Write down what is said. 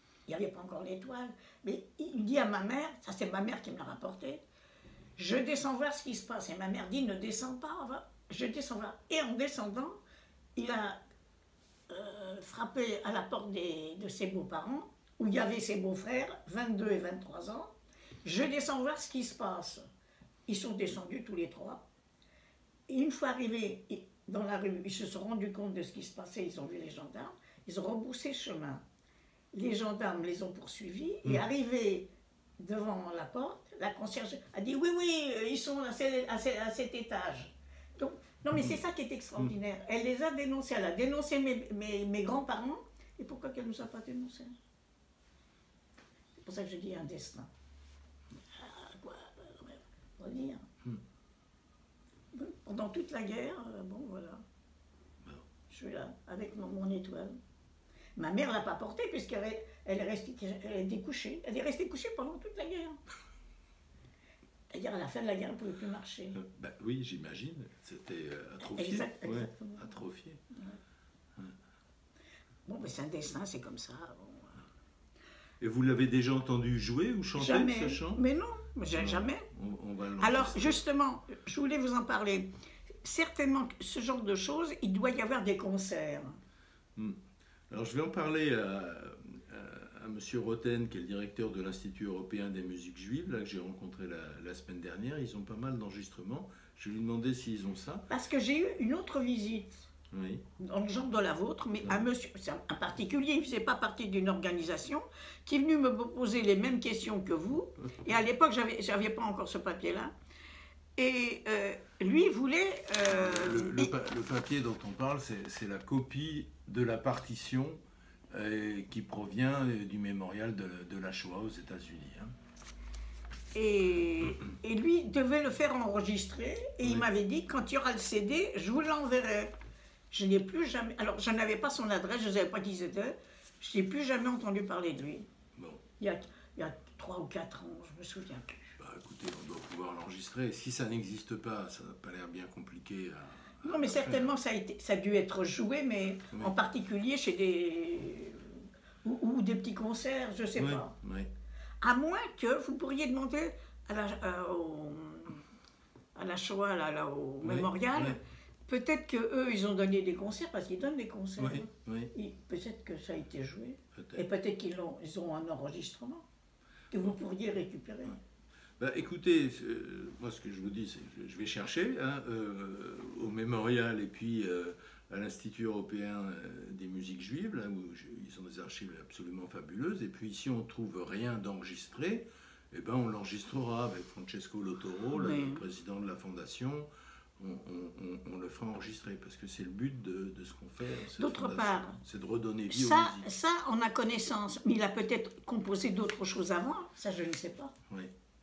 il n'y avait pas encore l'étoile. Mais il dit à ma mère, ça c'est ma mère qui me l'a rapporté, je descends voir ce qui se passe. Et ma mère dit, ne descends pas, va- je descends voir. Et en descendant, il a euh, frappé à la porte de ses beaux-parents, où il y avait ses beaux-frères, 22 et 23 ans. Je descends voir ce qui se passe. Ils sont descendus tous les trois. Une fois arrivés dans la rue, ils se sont rendus compte de ce qui se passait, ils ont vu les gendarmes, ils ont rebroussé chemin. Les gendarmes les ont poursuivis et arrivés devant la porte, la concierge a dit oui, oui, euh, ils sont à, ce- à ce- à cet étage. Donc, non, mais c'est ça qui est extraordinaire. Elle les a dénoncés, elle a dénoncé mes, mes- mes grands-parents, et pourquoi qu'elle ne nous a pas dénoncés? C'est pour ça que je dis un destin. Ah, quoi, on va dire. Pendant toute la guerre, euh, bon, voilà. Je suis là, avec mon, mon étoile. Ma mère ne l'a pas portée, puisqu'elle est, elle est restée elle est couchée. Elle est restée couchée pendant toute la guerre. C'est-à-dire à la fin de la guerre, elle ne pouvait plus marcher. Euh, bah oui, j'imagine. C'était euh, atrophié. Exact- Ouais, atrophié. Bon, mais c'est un destin, c'est comme ça. bon. Et vous l'avez déjà entendu jouer ou chanter Jamais. ce chant? Mais non, jamais. on, on va Alors, justement, je voulais vous en parler. Certainement, ce genre de choses, il doit y avoir des concerts. Alors je vais en parler à, à, à Monsieur Roten, qui est le directeur de l'Institut européen des musiques juives, là que j'ai rencontré la, la semaine dernière. Ils ont pas mal d'enregistrements. Je vais lui demander s'ils ont ça. Parce que j'ai eu une autre visite, Oui. dans le genre de la vôtre, mais un monsieur, un particulier, il ne faisait pas partie d'une organisation, qui est venu me poser les mêmes questions que vous. Et à l'époque, j'avais, j'avais pas encore ce papier-là. Et euh, lui voulait. euh, Le, le il- pa- le papier dont on parle, c'est la copie de la partition euh, qui provient du mémorial de, de la Shoah aux États-Unis. hein. Et, et lui devait le faire enregistrer. Et il m'avait dit quand il y aura le CD, je vous l'enverrai. Je n'ai plus jamais. Alors, je n'avais pas son adresse, je ne savais pas qui c'était. Je n'ai plus jamais entendu parler de lui. Bon, Il y a, il y a 3 ou 4 ans, je me souviens plus. Écoutez, on doit pouvoir l'enregistrer. Si ça n'existe pas, ça n'a pas l'air bien compliqué à. Non, mais faire. certainement, ça a, été, ça a dû être joué, mais Oui. en particulier chez des. Ou, ou des petits concerts, je ne sais Oui, pas. oui. À moins que vous pourriez demander à la, euh, au- à la Shoah, là, là, au mémorial, peut-être que eux ils ont donné des concerts, parce qu'ils donnent des concerts. Oui, oui, Et Peut-être que ça a été joué. Et peut-être. qu'ils ont, ils ont un enregistrement que vous pourriez récupérer. Bah, écoutez, euh, moi ce que je vous dis, c'est que je vais chercher hein, euh, au mémorial et puis euh, à l'Institut européen des musiques juives, là où je- ils ont des archives absolument fabuleuses. Et puis si on trouve rien d'enregistré, eh ben, on l'enregistrera avec Francesco Lotoro, le Oui. président de la fondation. On, on- on- on le fera enregistrer parce que c'est le but de, de ce qu'on fait. D'autre part, c'est de redonner vie Ça, aux musiques. ça, on a connaissance, mais il a peut-être composé d'autres choses avant, ça je ne sais pas. Oui.